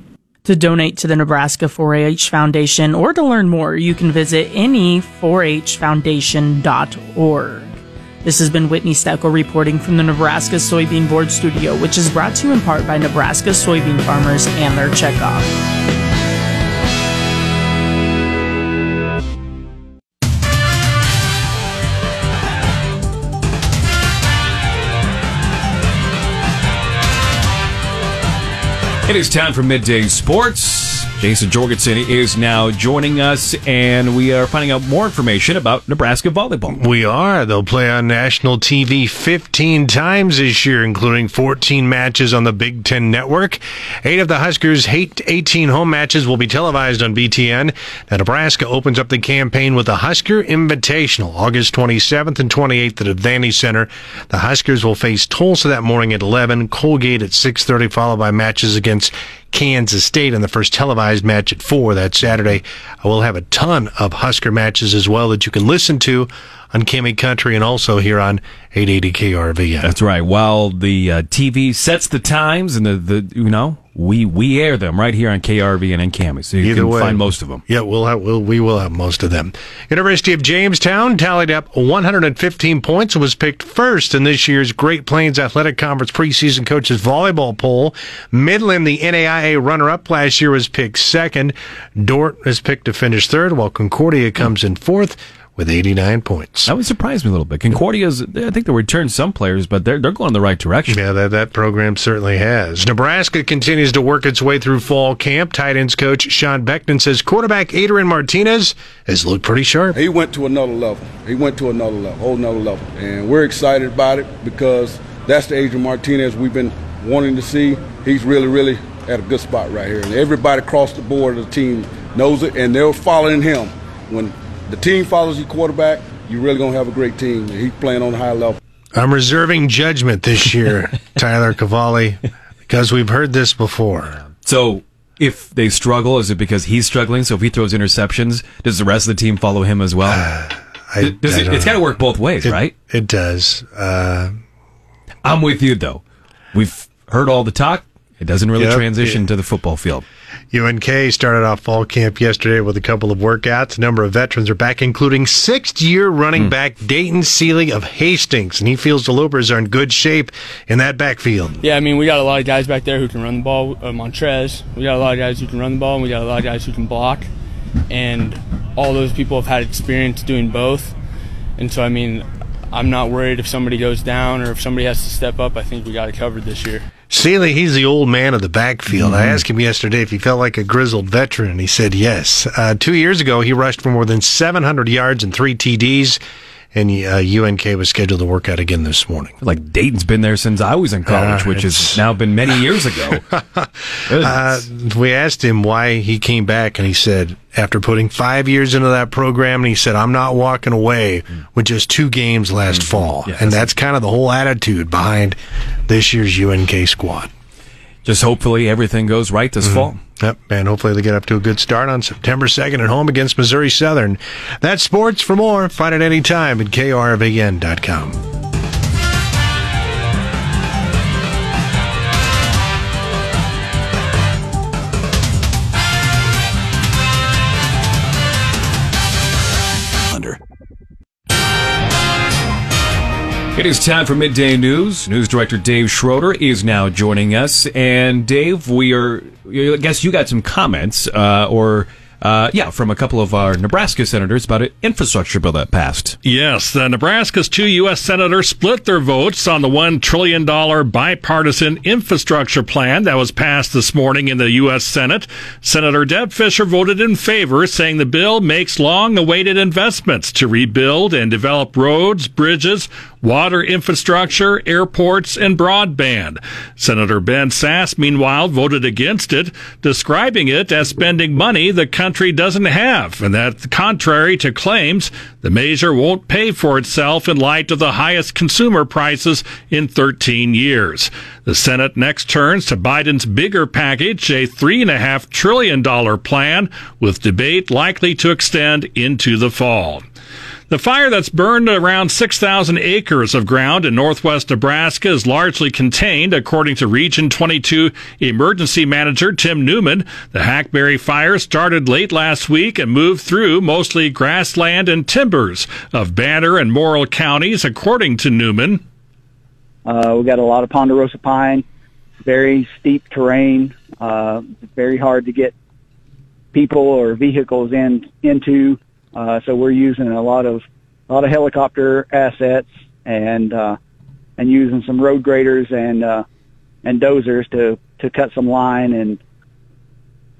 To donate to the Nebraska 4-H Foundation or to learn more, you can visit any 4hfoundation.org. This has been Whitney Steckel reporting from the Nebraska Soybean Board Studio, which is brought to you in part by Nebraska soybean farmers and their checkoff. It is time for midday sports. Jason Jorgensen is now joining us, and we are finding out more information about Nebraska volleyball. We are. They'll play on national TV 15 times this year, including 14 matches on the Big Ten Network. Eight of the Huskers' 18 home matches will be televised on BTN. Now, Nebraska opens up the campaign with the Husker Invitational, August 27th and 28th at Devaney Center. The Huskers will face Tulsa that morning at 11, Colgate at 6.30, followed by matches against Kansas State in the first televised match at 4 that Saturday. I will have a ton of Husker matches as well that you can listen to on Kimmy Country and also here on 880 KRV. That's right. While the uh, TV sets the times and the, the you know we we air them right here on KRV and NCAMI, so you Either can way. find most of them. Yeah, we'll have we'll, we will have most of them. University of Jamestown tallied up 115 points and was picked first in this year's Great Plains Athletic Conference preseason coaches volleyball poll. Midland, the NAIA runner-up last year, was picked second. Doane is picked to finish third, while Concordia comes in fourth with 89 points. That would surprise me a little bit. Concordia's, I think they returned some players, but they're they're going in the right direction. Yeah, that, that program certainly has. Nebraska continues to work its way through fall camp. Tight ends coach Sean Beckton says quarterback Adrian Martinez has looked pretty sharp. He went to another level. He went to another level, whole another level. And we're excited about it because that's the Adrian Martinez we've been wanting to see. He's really, really at a good spot right here. And everybody across the board of the team knows it, and they're following him. When the team follows your quarterback, you're really going to have a great team. And he's playing on a high level. I'm reserving judgment this year, Tyler Cavalli, because we've heard this before. So if they struggle, is it because he's struggling? So if he throws interceptions, does the rest of the team follow him as well? I, Does I it, it's got to work both ways, It- right? It does. Uh, I'm with you though. We've heard all the talk. It doesn't really Yep. transition to the football field. UNK started off fall camp yesterday with a couple of workouts. A number of veterans are back, including sixth year running back Dayton Seeley of Hastings. And he feels the Lopers are in good shape in that backfield. Yeah, I mean, we got a lot of guys back there who can run the ball. Uh, Montrez, we got a lot of guys who can run the ball, and we got a lot of guys who can block. And all those people have had experience doing both. And so, I mean, I'm not worried if somebody goes down or if somebody has to step up. I think we got it covered this year. Seeley, he's the old man of the backfield. I asked him yesterday if he felt like a grizzled veteran, and he said yes. Uh, two years ago, he rushed for more than 700 yards and three TDs, and uh, UNK was scheduled to work out again this morning. Like Dayton's been there since I was in college, Uh, which has now been many years ago. Uh, we asked him why he came back, and he said, after putting five years into that program, and he said, I'm not walking away with just two games last fall. Yeah, and that's kind of the whole attitude behind this year's UNK squad. Just hopefully everything goes right this fall. Yep, and hopefully they get up to a good start on September 2nd at home against Missouri Southern. That's sports. For more, find it anytime at krvn.com. It is time for midday news. News director Dave Schroeder is now joining us. And Dave, we are, I guess you got some comments, uh, or, uh, yeah, from a couple of our Nebraska senators about an infrastructure bill that passed. Yes, the Nebraska's two U.S. senators split their votes on the $1 trillion bipartisan infrastructure plan that was passed this morning in the U.S. Senate. Senator Deb Fischer voted in favor, saying the bill makes long awaited investments to rebuild and develop roads, bridges, water infrastructure, airports, and broadband. Senator Ben Sasse, meanwhile, voted against it, describing it as spending money the country doesn't have, and that, contrary to claims, the measure won't pay for itself in light of the highest consumer prices in 13 years. The Senate next turns to Biden's bigger package, a $3.5 trillion plan, with debate likely to extend into the fall. The fire that's burned around 6,000 acres of ground in northwest Nebraska is largely contained, according to Region 22 Emergency Manager Tim Newman. The Hackberry fire started late last week and moved through mostly grassland and timbers of Banner and Morrill counties, according to Newman. Uh, we got a lot of ponderosa pine, very steep terrain, uh, very hard to get people or vehicles in into. Uh, so we're using a lot of a lot of helicopter assets and uh, and using some road graders and uh, and dozers to to cut some line and